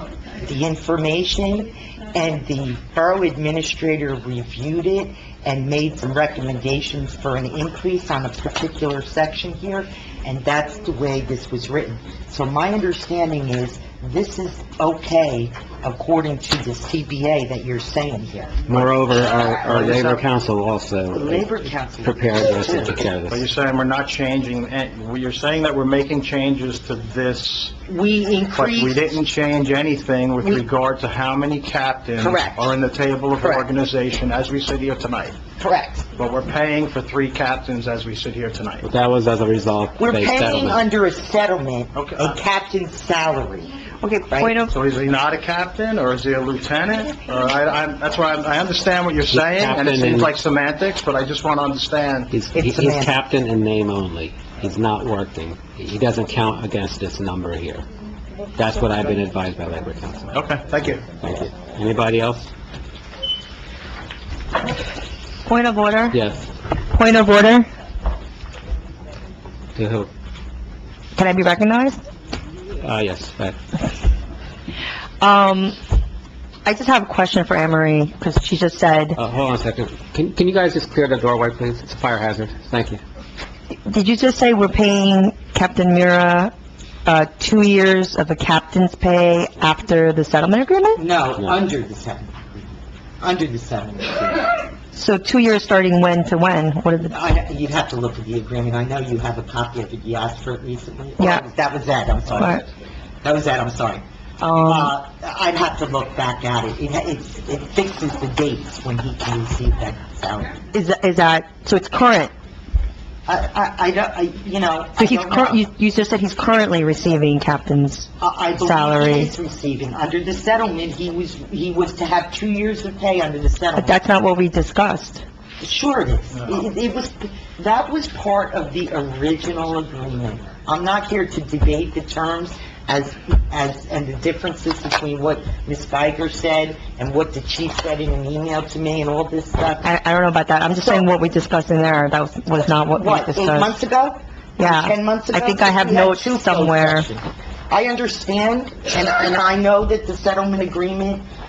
the information, and the borough administrator reviewed it and made some recommendations for an increase on a particular section here, and that's the way this was written. So my understanding is, this is okay according to the CBA that you're saying here. Moreover, our, our labor council also Labor Council. prepared this and took care of But you're this. saying we're not changing, eh, you're saying that we're making changes to this, We but we increased, didn't change anything with We- regard to how many captains Correct. are in the table of Correct. organization as we sit here tonight. correct. But we're paying for three captains as we sit here tonight. But that was as a result of We're a paying settlement. under a settlement, Okay. a captain's salary. Okay, Point of, So is he not a captain, or is he a lieutenant? Or I, I, that's why I I understand what you're saying, and it captain seems and- like semantics, but I just want to understand. He's, It's a he's man. captain in name only. He's not working. He doesn't count against this number here. That's what I've been advised by labor council. Okay, thank you. Thank you. Anybody else? point of order, Yes. point of order. To who? Can I be recognized? Uh, yes, but Um, I just have a question for Anne Marie, because she just said, Uh, hold on a second. Can, can you guys just clear the doorway, please? It's a fire hazard. Thank you. did you just say we're paying Captain Mira, uh, two years of a captain's pay after the settlement agreement? No, No. under the settlement. Under the settlement. agreement. So two years starting when to when? What is the, I- You'd have to look at the agreement. I know you have a copy of it. You asked for it recently. Yeah. That was Ed, I'm sorry. Right. That was Ed, I'm sorry. um, Uh, I'd have to look back at it. It, it's- it fixes the dates when he can receive that salary. is, that- is that, so it's current? I, I, I don't, I, you know, I So he's, don't know. cur- you, you just said he's currently receiving captain's, I I believe Salary. he is receiving, under the settlement, he was, he was to have two years of pay under the but settlement. that's not what we discussed. Sure it is. It- It was, that was part of the original agreement. I'm not here to debate the terms as, as, and the differences between what Ms. Geiger said and what the chief said in an email to me and all this stuff. I, I don't know about that. I'm just saying what we discussed in there, that was, was not what we What, discussed. eight months ago? Yeah. 10 months ago? I think I have We had notes two closed somewhere. sessions. I understand, and, and I know that the settlement agreement